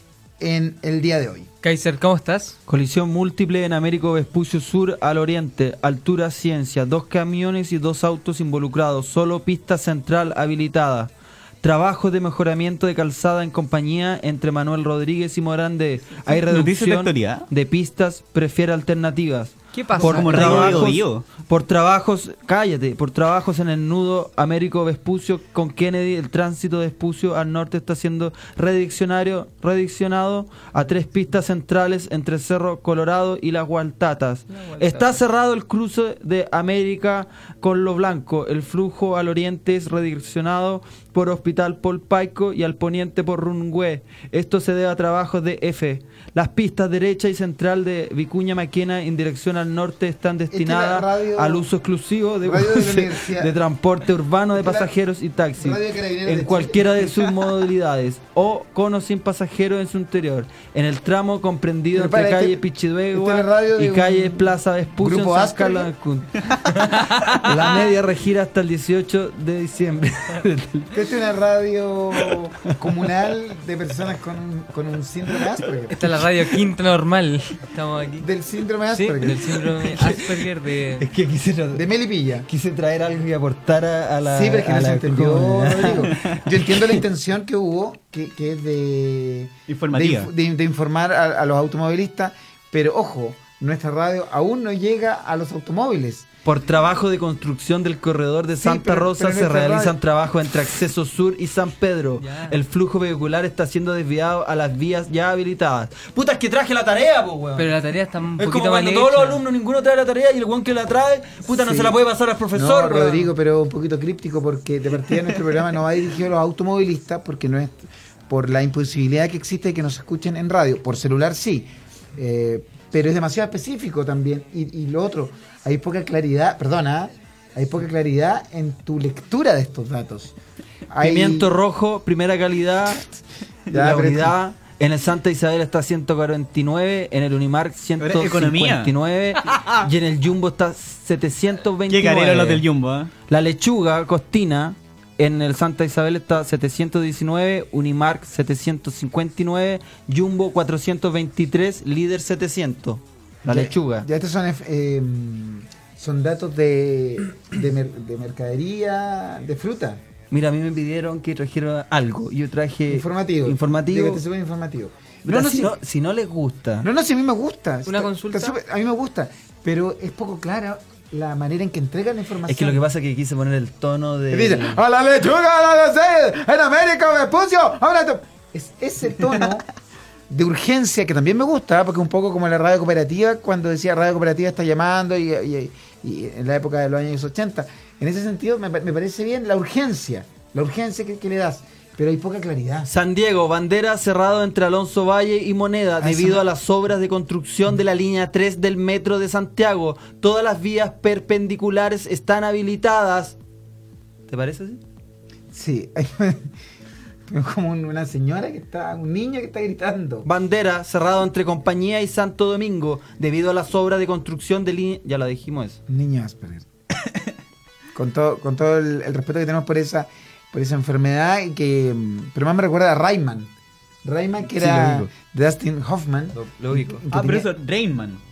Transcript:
en el día de hoy. Kaiser, ¿cómo estás? Colisión múltiple en Américo Vespucio Sur al oriente, altura ciencia, dos camiones y dos autos involucrados, solo pista central habilitada. Trabajos de mejoramiento de calzada en compañía entre Manuel Rodríguez y Morande. Noticias de Hay reducción actualidad. de pistas, prefiere alternativas. ¿Qué pasa? Por Como radio trabajos, Bio Bio. por trabajos, cállate, por trabajos en el nudo Américo Vespucio con Kennedy, el tránsito de Vespucio al norte está siendo rediccionario, rediccionado a tres pistas centrales entre el Cerro Colorado y las Gualtatas. Está cerrado el cruce de América con Lo Blanco. El flujo al oriente es redireccionado por Hospital Polpaico y al poniente por Rungüe. Esto se debe a trabajos de F. Las pistas derecha y central de Vicuña Maquena en dirección al norte están que la destinadas radio- al uso exclusivo de radio de la buses universidad. de transporte urbano de Es que la- pasajeros y taxis Radio de Carabineros de en Chile. cualquiera de sus modalidades o con o sin pasajeros en su interior en el tramo Pero comprendido entre para, este- calle esta es la Pichidegua radio y de calle un Plaza Vespucio en grupo San Astor, Carlos ¿no? Ancud. La media regira hasta el 18 de diciembre. Que Esta es una radio comunal de personas con, un- con un síndrome de Asperger. Esta es la radio Quinta Normal. Estamos aquí. Del síndrome de Sí, Asperger. del síndrome Asperger de... es que quise, tra- De Melipilla. quise traer algo y aportar a, a la. sí, pero es que a no se la entendió, comunidad. Rodrigo. Yo entiendo la intención que hubo, que, que es de... Informativa. De, inf- de- de informar a, a los automovilistas, pero ojo, nuestra radio aún no llega a los automóviles. Por trabajo de construcción del corredor de Sí, Santa pero- Rosa pero se nuestra realizan radio- trabajos entre Acceso Sur y San Pedro. Ya. El flujo vehicular está siendo desviado a las vías ya habilitadas. Puta, es que traje la tarea, po, weón. Pero la tarea está un es poquito como mal cuando todos hecha. los alumnos, ninguno trae la tarea y el weón que la trae, puta, no Sí. se la puede pasar al profesor, No, weón. Rodrigo, pero un poquito críptico porque de partida nuestro programa no va dirigido a los automovilistas porque no es por la imposibilidad que existe de que nos escuchen en radio. Por celular sí, eh, pero es demasiado específico también. Y, y lo otro, hay poca claridad, perdona, ¿eh? hay poca claridad en tu lectura de estos datos. Hay- Pimiento rojo, primera calidad, Ya, la pero- unidad. En el Santa Isabel está 149, en el Unimark es economía. 159 y en el Jumbo está 729. Qué careros los del Jumbo, ¿eh? La lechuga costina en el Santa Isabel está 719, Unimark 759, Jumbo 423, Líder 700. La Ya- lechuga. Ya estos son, ef- em, son datos de, de, mer- de mercadería, de fruta. Mira, a mí me pidieron que trajera algo. Yo traje Informativo. Informativo. Dígate, súper informativo. Puta, No, no, si, sí. no, si no les gusta. No, no, si a mí me gusta. ¿Una consulta? súper- a mí me gusta, pero es poco clara la manera en que entregan la información. Es que lo que pasa es que quise poner el tono de. Y dice, a la lechuga, a la sed, en América me puso, ahora te-". Es ese tono de urgencia que también me gusta, ¿eh? porque un poco como la radio cooperativa, cuando decía radio cooperativa está llamando y, y- y en la época de los años 80. En ese sentido me, pa- me parece bien la urgencia, la urgencia que, que le das, pero hay poca claridad. San Diego, bandera cerrado entre Alonso Valle y Moneda Ah, debido eso- a las obras de construcción de la línea 3 del metro de Santiago. Todas las vías perpendiculares están habilitadas. ¿Te parece así? Sí, hay como un- una señora que está, un niño que está gritando. Bandera cerrado entre Compañía y Santo Domingo debido a las obras de construcción de línea... Ya la dijimos eso. Un niño Asperger. con todo, con todo el, el respeto que tenemos por esa, por esa enfermedad, y que, mm, pero más me recuerda a Rayman. Rayman que Sí, era lo ubico. de Dustin Hoffman. Lo, lo ubico. que Ah, pero tenía- eso, Rayman.